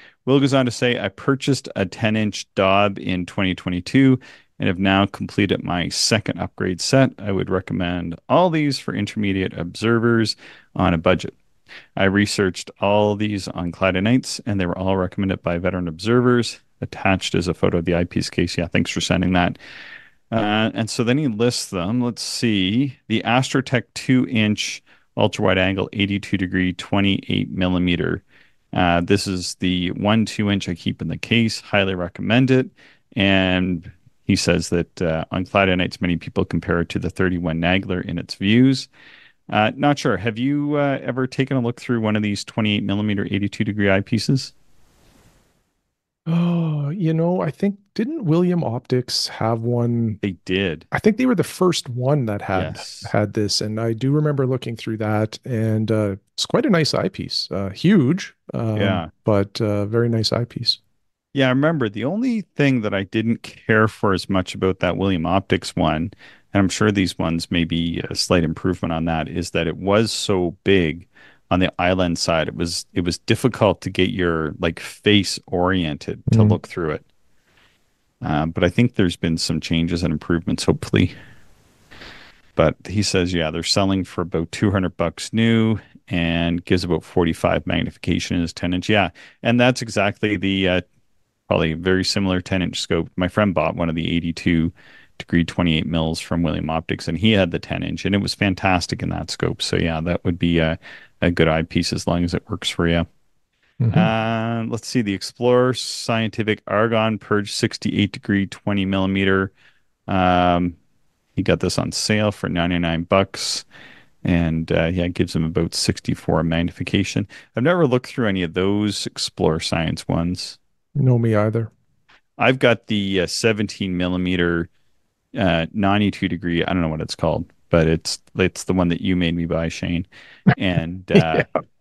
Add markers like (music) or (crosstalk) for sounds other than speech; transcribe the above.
Will goes on to say, I purchased a 10 inch Dob in 2022 and have now completed my second upgrade set. I would recommend all these for intermediate observers on a budget. I researched all these on Cloudy Nights, and they were all recommended by veteran observers. Attached is a photo of the eyepiece case. Yeah, thanks for sending that. Uh, and so then he lists them. Let's see. The Astrotech 2 inch ultra wide angle, 82 degree, 28 millimeter. Uh, this is the one two inch I keep in the case. Highly recommend it. And he says that uh, on Cloudy Nights, many people compare it to the 31 Nagler in its views. Uh, not sure. Have you uh, ever taken a look through one of these 28 millimeter 82 degree eyepieces? Oh, you know, I think didn't William Optics have one? They did. I think they were the first one that had Yes. had this, and I do remember looking through that, and uh, it's quite a nice eyepiece. Uh, huge, um, Yeah. but uh, very nice eyepiece. Yeah, I remember the only thing that I didn't care for as much about that William Optics one, and I'm sure these ones may be a slight improvement on that, is that it was so big on the island side. It was it was difficult to get your like face oriented to Mhm. look through it. Um, but I think there's been some changes and improvements, hopefully. But he says, yeah, they're selling for about 200 bucks new and gives about 45 magnification in his 10 inch. Yeah. And that's exactly the uh, probably very similar 10 inch scope. My friend bought one of the 82 degree 28 mils from William Optics and he had the 10 inch and it was fantastic in that scope. So, yeah, that would be a, a good eyepiece as long as it works for you. Mhm. Uh, let's see the Explorer Scientific Argon Purge 68 degree 20 millimeter. Um, he got this on sale for 99 bucks. And uh, yeah, it gives him about 64 magnification. I've never looked through any of those Explorer Science ones. no, me either. I've got the uh, 17 millimeter, uh, 92 degree. I don't know what it's called, but it's it's the one that you made me buy, Shane. And (laughs) uh,